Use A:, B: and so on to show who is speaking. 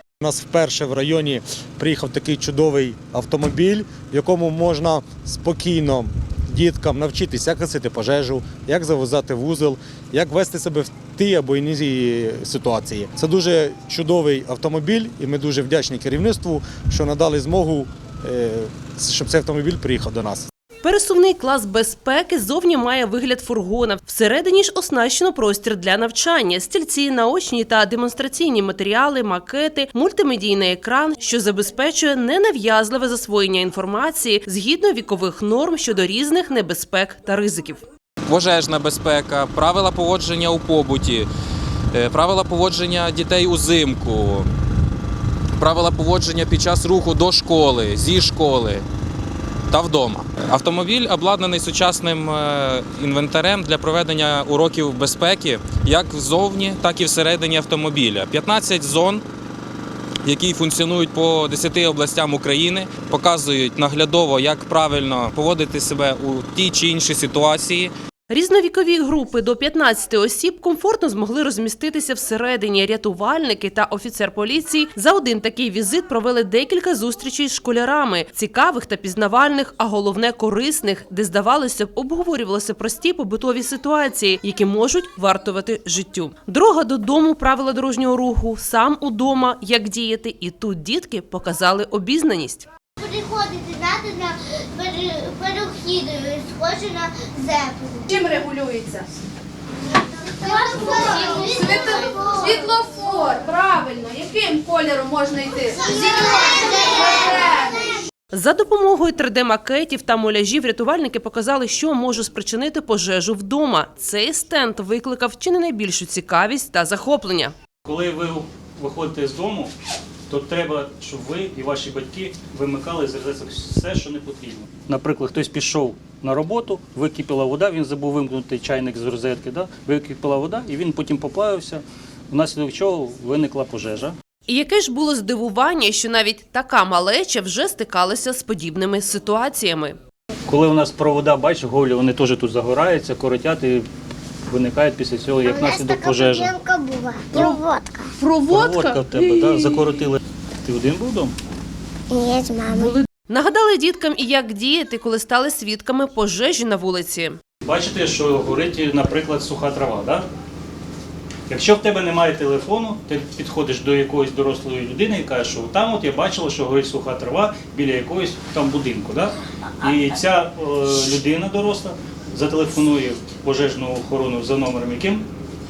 A: У нас вперше в районі приїхав такий чудовий автомобіль, в якому можна спокійно діткам навчитися, як гасити пожежу, як завозати вузол, як вести себе в тій або іній ситуації. Це дуже чудовий автомобіль, і ми дуже вдячні керівництву, що надали змогу, щоб цей автомобіль приїхав до нас.
B: Пересувний клас безпеки зовні має вигляд фургона. Всередині ж оснащено простір для навчання, стільці, наочні та демонстраційні матеріали, макети, мультимедійний екран, що забезпечує ненав'язливе засвоєння інформації згідно вікових норм щодо різних небезпек та ризиків.
C: пожежна безпека, правила поводження у побуті, е, правила поводження дітей узимку, правила поводження під час руху до школи, зі школи та вдома. Автомобіль обладнаний сучасним е, інвентарем для проведення уроків безпеки як ззовні, так і всередині автомобіля. 15 зон. Які функціонують по 10 областям України, показують наглядово, як правильно поводити себе у тій чи іншій ситуації,
B: Різновікові групи до 15 осіб комфортно змогли розміститися всередині. Рятувальники та офіцер поліції за один такий візит провели декілька зустрічей з школярами, цікавих та пізнавальних, а головне корисних, де здавалося б, обговорювалися прості побутові ситуації, які можуть вартувати життю. Дорога додому, правила дорожнього руху, сам удома, як діяти. І тут дітки показали обізнаність.
D: Переходити надо на перехід, е, схоже на зебру.
E: Чим регулюється?
D: Світлофор.
E: Світлофор, правильно. Яким кольором можна йти? Зелений.
B: За допомогою 3D-макетів та моляжів рятувальники показали, що може спричинити пожежу вдома. Цей стенд викликав чи не найбільшу цікавість та захоплення.
F: Коли ви виходите з дому, то треба, щоб ви і ваші батьки вимикали з розеток все, що не потрібно. Наприклад, хтось пішов на роботу, википіла вода, він забув вимкнути чайник з розетки, да? википіла вода, і він потім поплавився, внаслідок чого виникла пожежа.
B: І яке ж було здивування, що навіть така малеча вже стикалася з подібними ситуаціями.
F: Коли у нас провода, бачиш, голі, вони теж тут загораються, коротять і виникають після цього як наслідок пожежі.
D: була. Проводка.
F: Проводка в тебе, да? закоротили. Ти один був вдома?
D: Є з мамою.
B: Нагадали діткам і як діяти, коли стали свідками пожежі на вулиці.
F: Бачите, що горить, наприклад, суха трава, да? Якщо в тебе немає телефону, ти підходиш до якоїсь дорослої людини і кажеш, що там от я бачила, що горить суха трава біля якогось там будинку. Да? І ця е, людина доросла зателефонує пожежну охорону за номером яким?